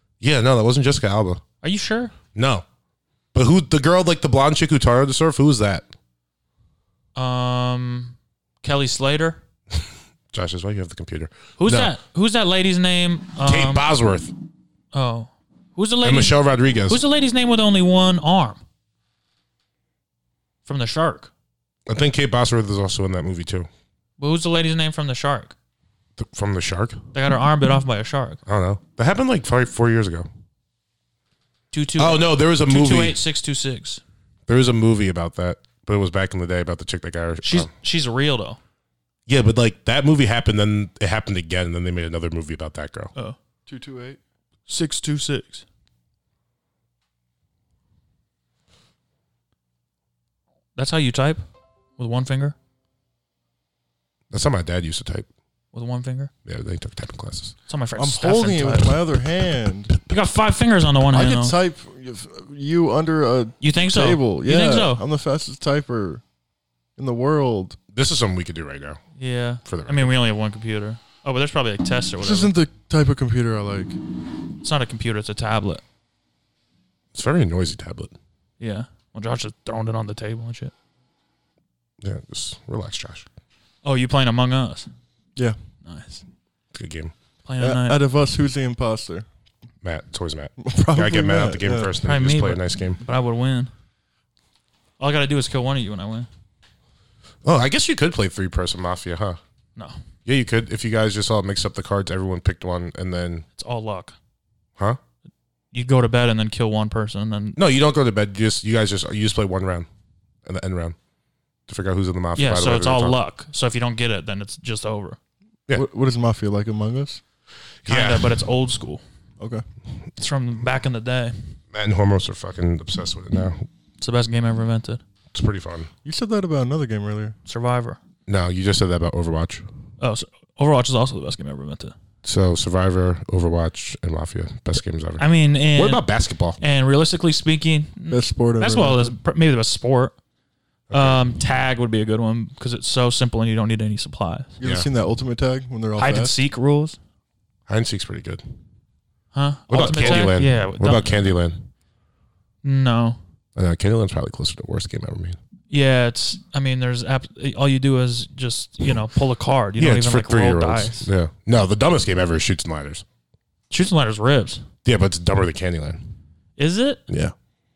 Yeah. No, that wasn't Jessica Alba. Are you sure? No. But who the girl like the blonde chick who taught her to surf? Who was that? Um, Kelly Slater. Josh, that's why you have the computer. Who's No. that? Who's that lady's name? Um, Kate Bosworth oh, who's the and lady? Michelle Rodriguez. Who's the lady's name with only one arm? From the shark. I think Kate Bosworth is also in that movie too. But who's the lady's name from the shark? Th- from the shark. They got her arm bit off by a shark. I don't know. That happened like five, four years ago. Two two. Oh no, there was a Two two movie. eight six two six. There was a movie about that, but it was back in the day about the chick that got her. She's oh. she's real though. yeah, but like that movie happened, then it happened again, and then they made another movie about that girl. Oh. Two two eight. Six two six. That's how you type? With one finger? That's how my dad used to type. With one finger? Yeah, they took typing classes. That's how my friend I'm Stefan holding it with types. my other hand. You got five fingers on the one I hand. can though. type if- you under a you think so? table. Yeah. You think so? I'm the fastest typer in the world. This is something we could do right now. yeah. For the I mean, we only have one computer. Oh, but there's probably like tests or This whatever. isn't the type of computer I like. it's not a computer. It's a tablet. It's a very noisy tablet. Yeah. Well, Josh just throwing it on the table and shit. Yeah, just relax, Josh. Oh, you playing Among Us? Yeah. Nice. It's a Good game, Playing at Uh, night. out of us, who's the imposter? Matt. It's always Matt. Probably Gotta get Matt out Matt, the game yeah. first, and Probably just me, play a but- nice game. But I would win. All I gotta do is kill one of you and I win. Oh, I guess you could play three person mafia, huh? No, Yeah, you could. If you guys just all mixed up the cards, everyone picked one, and then, it's all luck. huh? You go to bed and then kill one person, and then No, you don't go to bed. You just you guys just you just play one round, and the end round to figure out who's in the mafia. yeah, by the so way it's we were all talking. luck. So if you don't get it, then it's just over. Yeah. What, what is mafia like among us? Kinda, Yeah, but it's old school. Okay. It's from back in the day. Matt and Hormos are fucking obsessed with it now. It's the best game ever invented. It's pretty fun. You said that about another game earlier. Survivor. No, you just said that about Overwatch. Oh, so Overwatch is also the best game ever invented. So Survivor, Overwatch, and Mafia, best games ever. I mean, and, what about basketball? and realistically speaking, Best sport ever. that's well as maybe the best sport. Um, tag would be a good one because it's so simple and you don't need any supplies. You ever Yeah. seen that ultimate tag when they're all Hide and fast? seek rules, Hide and seek's pretty good. huh? What Ultimate about Tag? Candyland? Yeah. What don't- about Candyland? no? Uh, Candyland's probably closer to worst game ever made. Yeah, it's. I mean, there's app, all you do is just you know pull a card. You yeah, don't it's for even like three roll year olds. dice. Yeah. No, the dumbest game ever is Shoots and Ladders. Shooting ladders ribs. Yeah, but it's dumber than Candyland. Is it? Yeah.